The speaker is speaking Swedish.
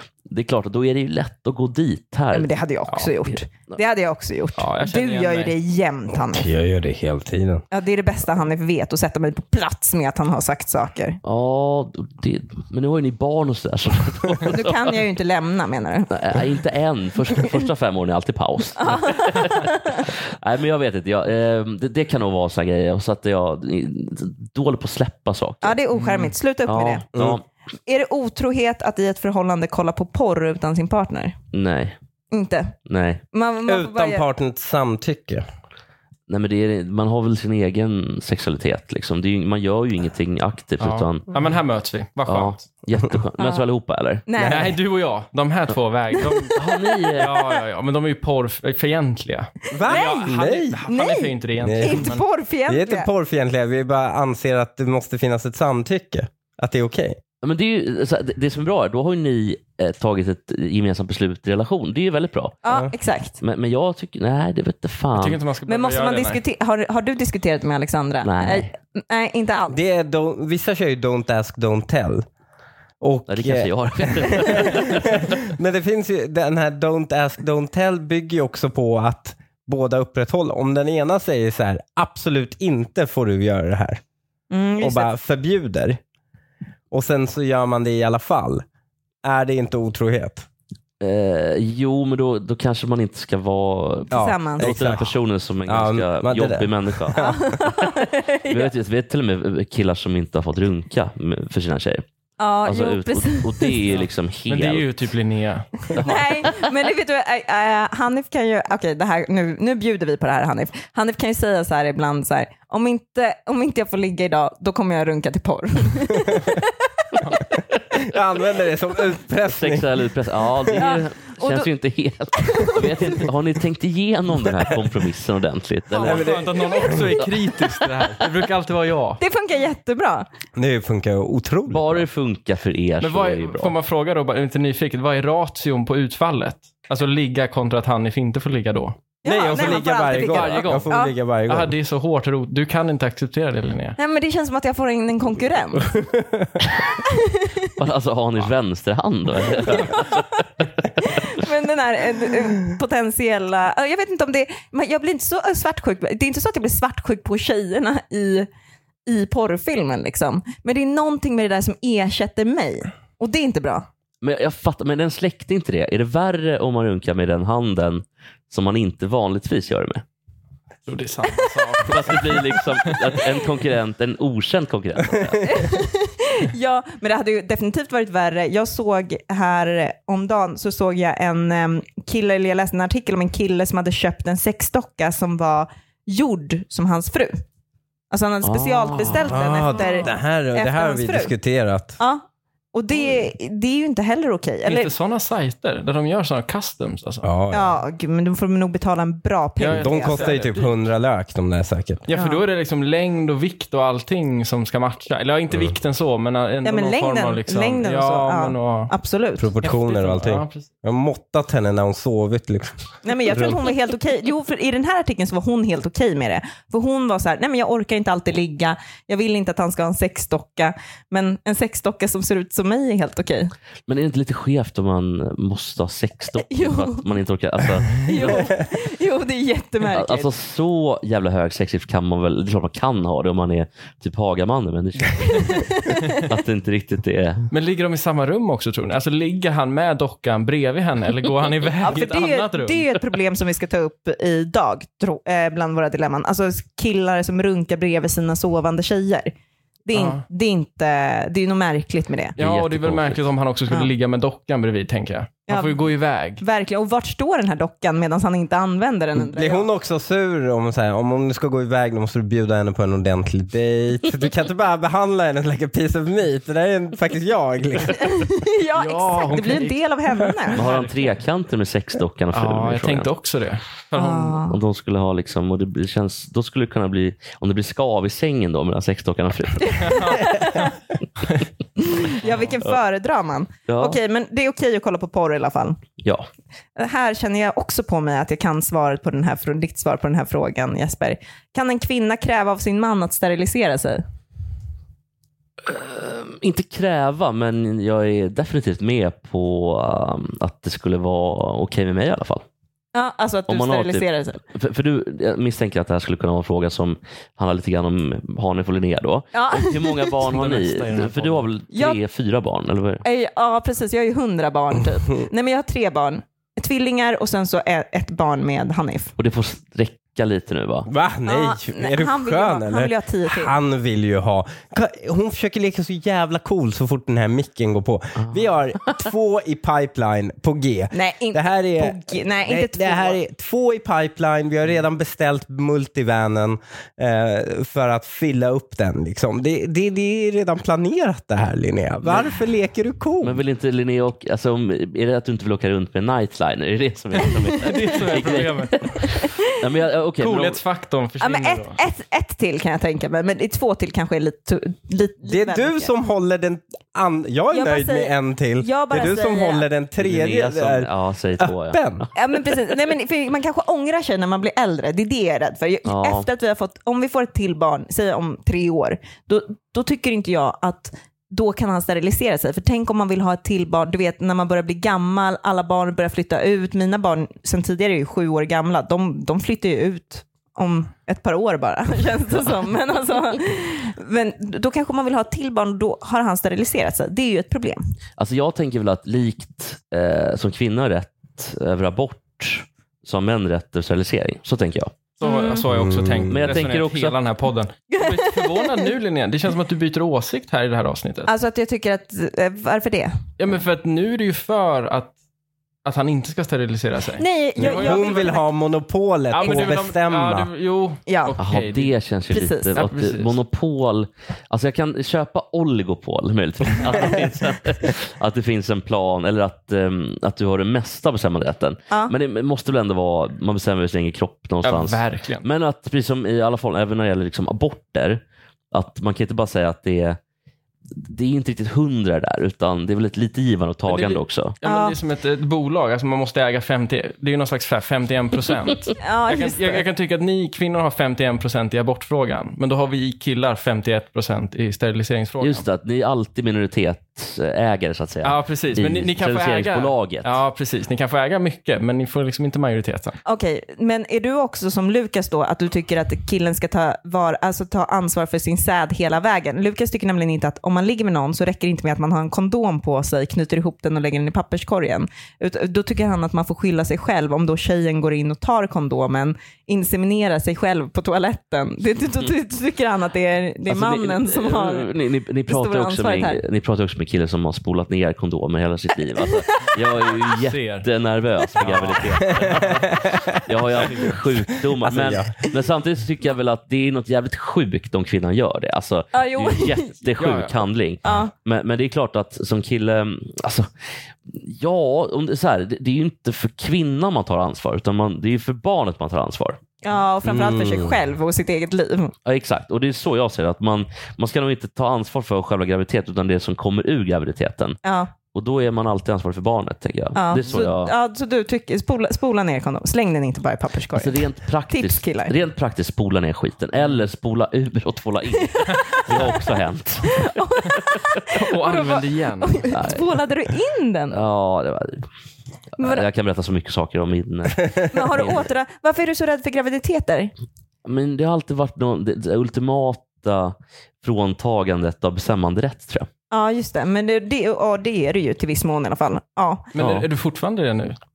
det är klart att då är det ju lätt att gå dit här. Nej, men det hade jag också Ja. gjort. Det hade jag också gjort. Ja, jag känner du igen gör ju mig. det jämt Hanif. Jag gör det hela tiden. Ja, det är det bästa Hanif vet, att sätta mig på plats med att han har sagt saker. Ja, det, men nu har ju ni barn och sådär. Så, Och nu kan jag ju inte lämna menar du? nej, inte än. Första, första fem åren är alltid paus. nej, men jag vet inte. Jag, eh, det, det kan nog vara sådana grejer. Så att jag är dålig på att släppa saker. Ja, det är ocharmigt. Sluta upp med det. ja, Är det otrohet att i ett förhållande kolla på porr utan sin partner? nej, Inte. nej. Man, man får bara Utan göra- partnerns samtycke. Nej, men det är, man har väl sin egen sexualitet. Liksom. Det är, ju- man gör ju ingenting aktivt. Ja. Utan, ja, men här möts vi. Vad ja, skönt. jätteskönt. Möts vi allihopa eller? Nej. Nej, du och jag. De här två väg. De, Har ni, eh, ja, ja, ja, men de är ju porrfientliga. Va? Nej! Han är för inte det egentligen. Nej. Inte men- Vi är porrfientliga. inte porrfientliga, vi bara anser att det måste finnas ett samtycke. Att det är okej. men det, är ju, så här, det- det som är bra är, då har ju ni eh, tagit ett gemensamt beslut i relation. Det är ju väldigt bra. ja, exakt. Men, men jag tycker, nej det vete Jag fan. tycker inte man ska Men behöva måste göra man det, nej. diskutera, har, har du diskuterat med Alexandra? Eh, Nej. Nej, inte alls. Det är don- vissa kör ju don't ask, don't tell. Och, Ja, det kanske eh, jag har. Men det finns ju, den här don't ask, don't tell bygger ju också på att båda upprätthåller. Om den ena säger så här, absolut inte får du göra det här. Mm, Och just det. bara förbjuder. Och sen så gör man det i alla fall. Är det inte otrohet? eh, jo, men då, då kanske man inte ska vara... Tillsammans. Ja, Låter den exakt. personen som en Ja, ganska men det jobbig där. människa. Vi vet, vi vet till och med killar som inte har fått runka med- för sina tjejer. ja, Alltså, jo, ut- precis. och, och det är ju liksom Men helt... det är ju typ Linnea. Nej, men det vet du, äh, äh, Hanif kan ju, okej det här, nu, nu bjuder vi på det här Hanif. Hanif kan ju säga så här ibland så här, om inte, om inte jag får ligga idag, då kommer jag runka till porr. Jag använder det som utpressning. Sexuell utpressning. Ja, det Ja, och känns då- ju inte helt... Jag vet inte, har ni tänkt igenom den här kompromissen ordentligt? Eller? Vad skönt att någon också är kritisk till det här. Det brukar alltid vara jag. Det funkar jättebra. Nu funkar jag otroligt. Bara det funkar för er Men så vad är det ju är, får bra. man fråga då, bara inte nyfiket, vad är ration på utfallet? Alltså ligga kontra att Hanif inte får ligga då. nej, Ja, jag får nej, man ligga får alltid varje ligga gång. varje gång. Jag får Ja. ligga varje gång. Ah, det är så hårt rot. Du kan inte acceptera det Linnea. Nej men det känns som att jag får in en konkurrent. Alltså Hanis vänsterhand då? Men den här eh, eh, potentiella, eh, jag vet inte om det, men jag blir inte så eh, svartsjuk, det är inte så att jag blir svartsjuk på tjejerna i, i porrfilmen liksom. Men det är någonting med det där som ersätter mig. Och det är inte bra. Men jag fattar, men den släckte inte det. Är det värre om man runkar med den handen som man inte vanligtvis gör det med? Jo, det är samma sak. Fast det blir liksom att en konkurrent, en okänd konkurrent. Ja, men det hade ju definitivt varit värre. Jag såg här eh, om dagen så såg jag en em, kille, eller jag läste en artikel om en kille som hade köpt en sexdocka som var gjord som hans fru. Alltså han hade Ah. specialbeställt den Ah, efter... det här, det efter här har hans vi fru. diskuterat. Ja, och det, det är ju inte heller okej. Finns Eller, det sådana sajter där de gör sådana customs? Alltså? Ja. Ja, ja, gud, men då får de nog betala en bra peng. Ja, för De det, alltså. kostar ju typ 100 lök de där säkert. för då är det liksom längd och vikt och allting som ska matcha. Eller ja, inte Mm. vikten så, men ändå Ja, men någon form längden, av liksom... längden och så. ja, Ja, Men, och, Absolut. Proportioner och allting. Ja, precis. Jag har måttat henne när hon sovit liksom. Nej, men jag tror att hon var helt okej. Jo, för i den här artikeln så var hon helt okej med det. För hon var så här, nej men jag orkar inte alltid ligga, jag vill inte att han ska ha en sexdocka, men en sexdocka som ser ut som mig är helt okej. Men är det inte lite skevt om man måste ha sex då? Jo. För att man inte orkar, alltså, Jo, jo, det är jättemärkligt. alltså så jävla hög sexdrift kan man väl, det är klart man kan ha det om man är typ Hagamannen, men det känns att det inte riktigt är... men ligger de i samma rum också tror ni? Alltså ligger han med dockan bredvid henne eller går han iväg Ja, i för ett annat det, rum? det är ett problem som vi ska ta upp idag, tro, eh, bland våra dilemman. Alltså killar som runkar bredvid sina sovande tjejer. Det är, in, Ja. det är, inte, det är något märkligt med det. är Ja, och det är väl jättekonstigt. märkligt om han också skulle Ja. ligga med dockan bredvid, tänker jag. Han Ja. får ju gå iväg. Verkligen. Och vart står den här dockan medan han inte använder den? undrar Blir jag. hon också sur om, så här, om hon ska gå iväg då måste du bjuda henne på en ordentlig dejt. Du kan inte bara behandla henne like a piece of meat. Det där är en- faktiskt jag. Liksom. ja, Ja, exakt. hon Det blir en kan- del av henne. Men har han trekanter med sexdockan och frun? Ja, är jag frågan. tänkte också det. För hon, Ah. Om de skulle ha liksom, och det blir- känns, då skulle det kunna bli, om det blir skav i sängen då mellan sexdockan och frun. Ja, vilken föredrar man? Ja. Okej, men det är okej att kolla på porr i alla fall. Ja. Här känner jag också på mig att jag kan svaret på den här, frå- ditt svar på den här frågan, Jesper. Kan en kvinna kräva av sin man att sterilisera sig? inte kräva, men jag är definitivt med på um, att det skulle vara okej med mig i alla fall. Ja, alltså att du Om man har typ- steriliserar sig. För, för du jag misstänker att det här skulle kunna vara en fråga som handlar lite grann om Hanif och Linnea då. Ja. Hur många barn har Det mesta i den ni? här För du har väl tre, Ja. fyra barn? Eller vad är det? Eh, Ja, precis. Jag har ju hundra barn typ. Nej, men jag har tre barn. Tvillingar och sen så e- ett barn med Hanif. Och det får räcka lite nu va? Va? Nej, Ja, nej, är du han vill ju ha- skön han eller? vill ju ha tio till. Han vill ju ha. Ka- Hon försöker leka så jävla cool så fort den här micken går på. Vi har två i pipeline på G. Nej, inte det här är, på G. Nej, inte två. Det här är två i pipeline. Vi har redan beställt multivanen eh, för att fylla upp den. Liksom. Det, det, det är redan planerat det här Linnea. Varför leker du cool? Men vill inte Linnea och, alltså, om, är det att du inte vill åka runt med en nightliner? Är det det som är, som är, Det är som är problemet. ja, men jag, okay, men om, Coolhetsfaktorn Ja, försvinner men ett, då. ett, ett till kan jag tänka mig, men i två till kanske är lite... lite det lite är väl du mycket. som håller den... An- jag är Jag bara nöjd säger- med en till. jag Det bara är du som säger- håller den tredje Linnea som, där ja, säg två, ja. öppen. Ja, men precis. Nej, men för man kanske ångrar sig när man blir äldre. Det är det jag är rädd för. Jag- Ja. Efter att vi har fått, om vi får ett till barn, säg om tre år, då, då tycker inte jag att då kan han sterilisera sig. För tänk om man vill ha ett till barn, du vet när man börjar bli gammal, alla barn börjar flytta ut. Mina barn sen tidigare är ju sju år gamla, de, de flyttar ju ut om ett par år bara, känns det som. Men, alltså, men då kanske man vill ha ett till barn och då har han steriliserat sig. Det är ju ett problem. Alltså jag tänker väl att likt eh, som kvinnor har rätt över abort, så har män rätt över sterilisering. Så tänker jag. Så, så har jag också tänkt. Mm. Men jag resonerat tänker också- hela den här podden. Jag blir lite förvånad nu Linnea. Det känns som att du byter åsikt här i det här avsnittet. Alltså att jag tycker att, eh, varför det? Ja, men för att nu är det ju för att, att han inte ska sterilisera sig. Nej, jag, jag Hon vill ha monopolet Ja, men på du att vill ha- bestämma. Ja, du, jo, Ja. Jaha, okej. det känns ju Precis. lite... Ja, åt- precis. monopol. Alltså jag kan köpa oligopol möjligtvis. Att det finns en, att det finns en plan eller att, ehm, att du har det mesta av bestämmanderätten. Ja. Men det måste väl ändå vara, man bestämmer ju sin egen kropp Ja, någonstans. verkligen. Men att precis som i alla fall, även när det gäller liksom aborter, att man kan inte bara säga att det är det är inte riktigt hundra där, utan det är väl ett lite givande och det är tagande li- också. Ja, men Ja. det är som ett, ett bolag, alltså man måste äga 50, det är ju någon slags så här 51 procent. Ja, Jag kan, just jag, det. jag kan tycka att ni kvinnor har 51 procent i abortfrågan, men då har vi killar 51 procent i steriliseringsfrågan. Just det, att ni är alltid minoritetsägare så att säga. Ja, precis. Men I ni, ni kan få äga... steriliseringsbolaget. Ja, precis. Ni kan få äga mycket, men ni får liksom inte majoriteten. Okej, men är du också som Lukas då, att du tycker att killen ska ta, var, alltså ta ansvar för sin säd hela vägen? Lukas tycker nämligen inte att om man ligger med någon så räcker det inte med att man har en kondom på sig, knyter ihop den och lägger den i papperskorgen. Ut, då tycker han att man får skylla sig själv om då tjejen går in och tar kondomen, inseminerar sig själv på toaletten. Det, det, då ty- tycker han att det är, det är Alltså, ni- mannen som har... Ni, ni, ni, pratar stora också ansvaret med, här. ni pratar också med killar som har spolat ner kondomer hela sitt liv. Alltså, jag är ju Ser. jättenervös för graviditeten. Jag har ju haft sjukdomar. Alltså, men, ja. men samtidigt så tycker jag väl att det är något jävligt sjukt om kvinnan gör det. Alltså, Ja, det jo. är en jättesjuk Ja, ja. handling. Ja. Men, men det är klart att som kille, alltså, ja, om det, är så här, det, det är ju inte för kvinnan man tar ansvar, utan man, det är ju för barnet man tar ansvar. Ja, och framförallt för sig själv och sitt eget liv. Ja, exakt. Och det är så jag ser det. Att man, man ska nog inte ta ansvar för själva graviditeten, utan det som kommer ur graviditeten. Ja. Och då är man alltid ansvarig för barnet, tänker jag. Ja, Det är så, jag... ja, så du tycker, spola, spola ner kondom. Släng den inte bara i papperskorgen. Alltså rent Tips, praktiskt, killar. rent praktiskt spola ner skiten. Eller spola ur och tvåla in. det har också hänt. Och använd igen. Tvålade du in den? Ja, det var... Men vadå? Jag kan berätta så mycket saker om min... Men har du åter... Varför är du så rädd för graviditeter? Men det har alltid varit någon, det, det ultimata fråntagandet av bestämmanderätt, tror jag. Ja, just det. Men det, det, ja, det är du ju till viss mån i alla fall. Ja. Men Ja. är, är du fortfarande det nu?